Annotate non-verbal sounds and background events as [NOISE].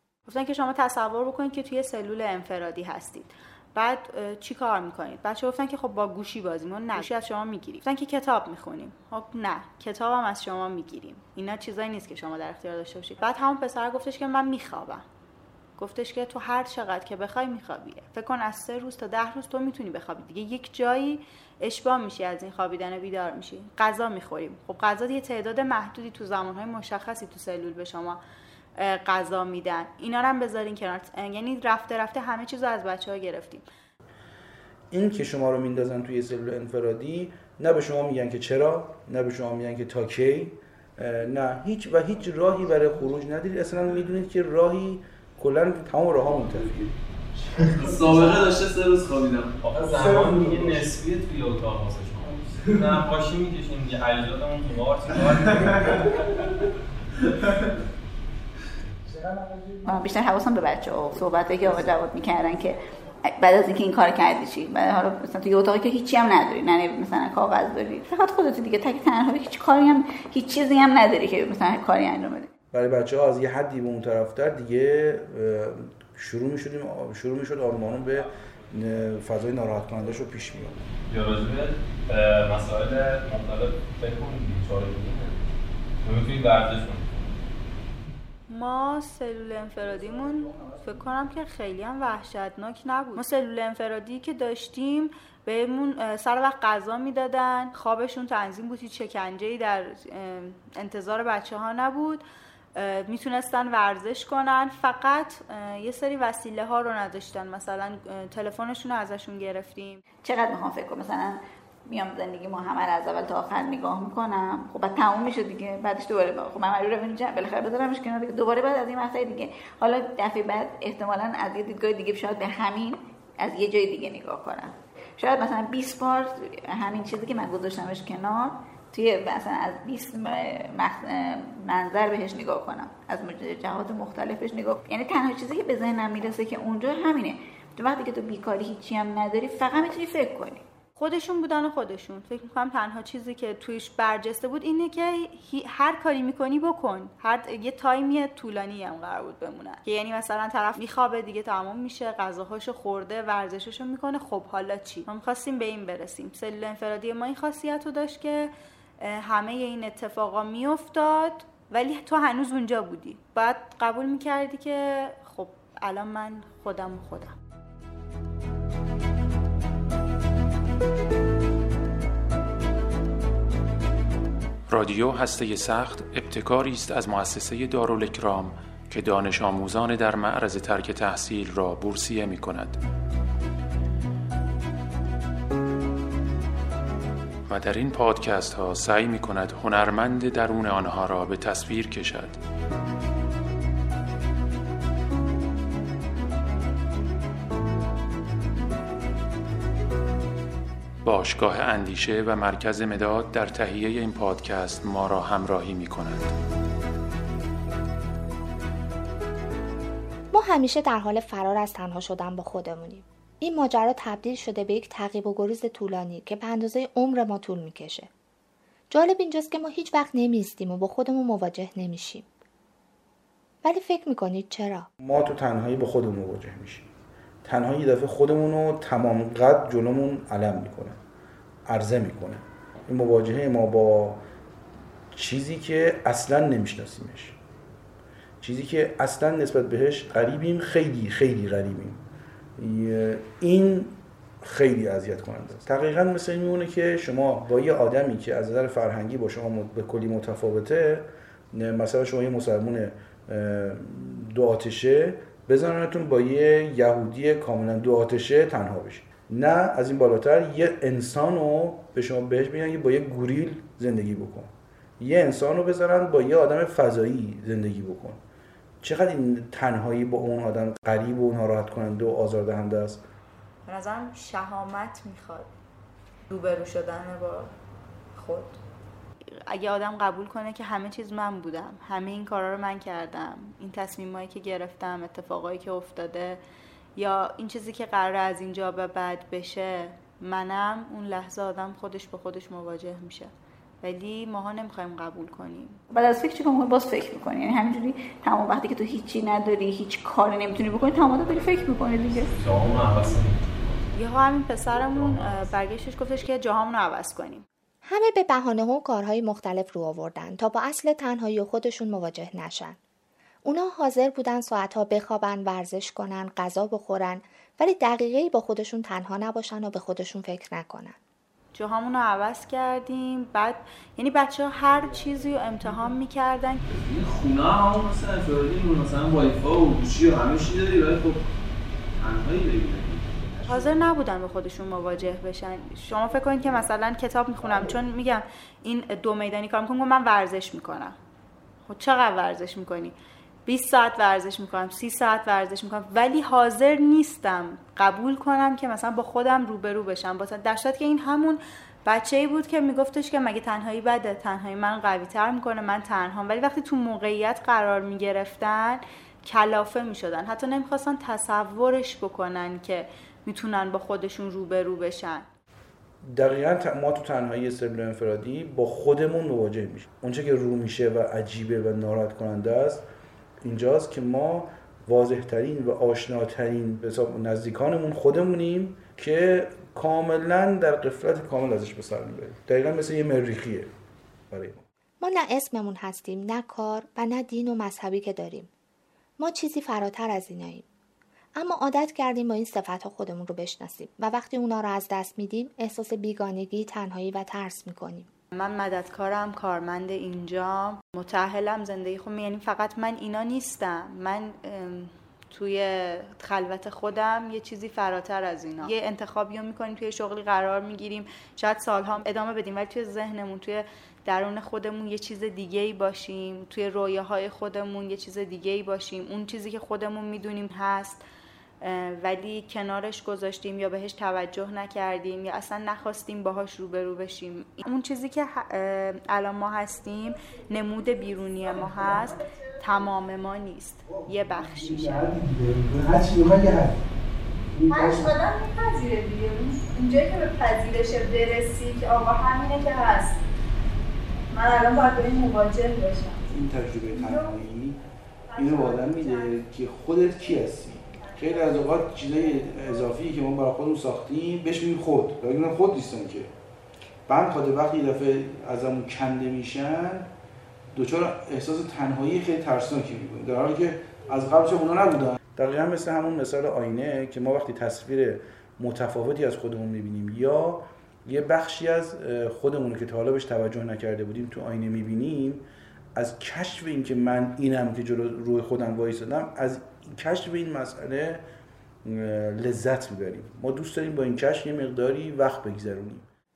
گفتن که شما تصور بکنید که توی سلول انفرادی هستید. بعد چی کار می‌کنید؟ بچه گفتن که خب با گوشی بازی ما نه گوشی از شما می‌گیریم. گفتن که کتاب می‌خونیم. خب نه کتاب هم از شما می‌گیریم. اینا چیزایی نیست که شما در اختیار داشته باشید. بعد همون پسر گفتش که من میخوابم. گفتش که تو هر چقدر که بخوای میخوابی. فکر کن از سه روز تا ده روز تو می‌تونی بخوابی. دیگه یک جایی اشباه میشی از این خوابیدن بیدار میشی. غذا می‌خوریم خب غذا یه تعداد محدودی تو زمانهای مشخصی تو سلول به شما غذا میدن. اینا رو هم بذارین کنار. یعنی رفته رفته همه چیز از بچه ها گرفتیم. این که شما رو میندازن توی سلول انفرادی نه به شما میگن که چرا نه به شما میگن که تا کی نه. هیچ و هیچ راهی برای خروج ندارید. اصلا می‌دونید که راهی کلا تمام راه ها منتفیه سابقه داشته سه روز خوابیدم. آقا زمان میگه نسبیه توی اتاق واسه شما. [LAUGHS] نه پاشی می‌کشیم یه علیزادمون تو بار بیشتر حواسم به بچه ها صحبت که آقا جواب می‌کردن که بعد از اینکه این کار کردی چی؟ بعد حالا مثلا توی اتاقی که هیچی هم نداری نه مثلا کاغذ داری. فقط خودت دیگه تک تنها هیچ کاری هم هیچ چیزی هم نداری که مثلا کاری انجام بدی. برای بچه ها از یه حدی به اون طرفتر دیگه شروع می شدیم شروع می شد به فضای ناراحت کنندش رو پیش میاد یا راجع مسائل مختلف فکر کنید چاره می‌تونید ورزش کنید ما سلول انفرادیمون فکر کنم که خیلی هم وحشتناک نبود. ما سلول انفرادی که داشتیم بهمون سر وقت غذا می‌دادن. خوابشون تنظیم بود هیچ شکنجه در انتظار بچه ها نبود. می‌تونستن ورزش کنن. فقط یه سری وسیله ها رو نداشتن. مثلا تلفنشون رو ازشون گرفتیم. چقدر می‌خوام فکر کنم مثلا میام زندگی ما همه از اول تا آخر نگاه می‌کنم. خب بعد تموم میشه دیگه. بعدش دوباره خب من مجبورم اینجا بالاخره بذارمش کنار دیگه. دوباره بعد از این مقطع دیگه. حالا دفعه بعد احتمالا از یه دیدگاه دیگه شاید به همین از یه جای دیگه نگاه کنم. شاید مثلا 20 بار همین چیزی که من گذاشتمش کنار توی مثلا از 20 منظر بهش نگاه کنم. از جهات مختلفش نگاه کنم. یعنی تنها چیزی که به ذهنم می‌رسه که اونجا همینه. تو وقتی که تو بیکاری هیچی هم نداری فقط می‌تونی فکر کنی. خودشون بودن و خودشون. فکر می‌کنم تنها چیزی که تویش برجسته بود اینه که هر کاری می‌کنی بکن. هر یه تایمی طولانی هم قرار بود بمونن که یعنی مثلا طرف میخوابه دیگه تمام میشه غذاهاشو خورده ورزششو می‌کنه. خب حالا چی؟ ما می‌خواستیم به این برسیم. سلول انفرادی ما این خاصیت رو داشت که همه این اتفاقا میافتاد ولی تو هنوز اونجا بودی بعد قبول می‌کردی که خب الان من خودم خودم رادیو هسته سخت ابتکاری است از مؤسسه دارالکرام که دانش آموزان در معرض ترک تحصیل را بورسیه می کند. و در این پادکست ها سعی می کند هنرمند درون آنها را به تصویر کشد. باشگاه اندیشه و مرکز مداد در تهیه این پادکست ما را همراهی می کند. ما همیشه در حال فرار از تنها شدن با خودمونیم. این ماجرا تبدیل شده به یک تعقیب و گریز طولانی که به اندازه عمر ما طول می‌کشه. جالب اینجاست که ما هیچ وقت نمیستیم و با خودمون مواجه نمیشیم. ولی فکر می‌کنید چرا؟ ما تو تنهایی با خودمون مواجه میشیم. تنهایی یه دفعه خودمون رو تمام قد جلومون علم می‌کنه عرضه می‌کنه این مواجهه ما با چیزی که اصلا نمیشناسیمش چیزی که اصلا نسبت بهش غریبیم خیلی خیلی غریبیم این خیلی اذیت کننده است. دقیقا مثل این میمونه که شما با یه آدمی که از نظر فرهنگی با شما به کلی متفاوته مثلا شما یه مسلمون دو آتشه بزننتون با یه یهودی کاملا دو آتشه تنها بشید نه از این بالاتر یه انسان رو به شما بهش میگن با یه گوریل زندگی بکن. یه انسان رو بذارن با یه آدم فضایی زندگی بکن. چقدر این تنهایی با اون آدم قریب و ناراحت کننده و آزاردهنده است؟ به نظرم شهامت می‌خواد روبرو شدن با خود. اگه آدم قبول کنه که همه چیز من بودم همه این کارا رو من کردم این تصمیمایی که گرفتم اتفاقایی که افتاده یا این چیزی که قرار از اینجا به بعد بشه منم اون لحظه آدم خودش به خودش مواجه میشه. ولی ماها نمی‌خوایم قبول کنیم. بعد از فکر چیکار باز فکر می‌کنی. یعنی همینجوری تمام وقتی که تو هیچی نداری هیچ کاری نمی‌تونی بکنی تمام داری فکر می‌کنی دیگه. یه همین پسرمون برگشتش گفتش که جاهامون رو عوض کنیم. همه به بهانه و کارهای مختلف رو آوردن تا با اصل تنهایی خودشون مواجه نشن. اونا حاضر بودن ساعتها بخوابن، ورزش کنن، غذا بخورن ولی دقیقه با خودشون تنها نباشن و به خودشون فکر نکنن. جاهامون رو عوض کردیم. بعد یعنی بچه ها هر چیزی رو امتحان می‌کردن. خونه هم مثلا مثلا وایفا و گوشی و همه چیز داری ولی خب تنهایی حاضر نبودن به خودشون مواجه بشن. شما فکر کنید که مثلا کتاب می‌خونم چون میگم این دو میدانی کار می‌کنم من ورزش می‌کنم. خب چقدر ورزش می‌کنی؟ 20 ساعت ورزش می‌کنم 30 ساعت ورزش می‌کنم. ولی حاضر نیستم قبول کنم که مثلا با خودم روبرو بشم. با در که این همون بچه ای بود که میگفتش که مگه تنهایی بده تنهایی من قوی تر می‌کنه من تنها ولی وقتی تو موقعیت قرار می‌گرفتن کلافه می‌شدن. حتی نمی‌خواستن تصورش بکنن که می‌تونن با خودشون روبرو بشن. دقیقا ما تو تنهایی سلول انفرادی با خودمون مواجه میشیم. اونچه که رو میشه و عجیبه و ناراحت کننده است اینجاست که ما واضحترین و آشناترین به نزدیکانمون خودمونیم که کاملا در قفلت کامل ازش به سر می‌بریم. دقیقا مثل یه مریخیه برای ما. ما نه اسممون هستیم نه کار و نه دین و مذهبی که داریم. ما چیزی فراتر از ایناییم. اما عادت کردیم با این صفت خودمون رو بشناسیم و وقتی اونا رو از دست میدیم احساس بیگانگی، تنهایی و ترس می‌کنیم. من مددکارم کارمند اینجا متعهلم زندگی خودم. یعنی فقط من اینا نیستم. من توی خلوت خودم یه چیزی فراتر از اینا. یه انتخابی رو می‌کنیم توی شغلی قرار می‌گیریم. شاید سالها ادامه بدیم ولی توی ذهنمون توی درون خودمون یه چیز دیگه ای باشیم. توی رویاهای خودمون یه چیز دیگه ای باشیم. اون چیزی که خودمون می‌دونیم هست. ولی کنارش گذاشتیم یا بهش توجه نکردیم یا اصلا نخواستیم باهاش روبرو بشیم. اون چیزی که الان ما هستیم نمود بیرونی ما هست تمام ما نیست. یه بخشیشه هرچی آدم میپذیره دیگه اونجایی که به پذیرش برسی که آقا همینه که هست من الان باید به این مواجه باشم این تجربه تنهایی اینو آدم میده که خودت کی هستی؟ خیلی از اوقات چیزای اضافی که ما برای خودمون ساختیم بهش میگیم خود. ولی خود نیستن که. بعد خود وقتی یه دفعه ازمون کنده میشن دچار احساس تنهایی خیلی ترسناکی می‌کنه. در حالی که از قبل چه اونا نبودن. دقیقا مثل همون مثال آینه که ما وقتی تصویر متفاوتی از خودمون می‌بینیم یا یه بخشی از خودمون که تا حالا بهش توجه نکرده بودیم تو آینه می‌بینیم از کشف این که من اینم که جلو روی خودم وایسادم از کشف این مسئله لذت می‌بریم. ما دوست داریم با این کشف یه مقداری وقت بگذرونیم.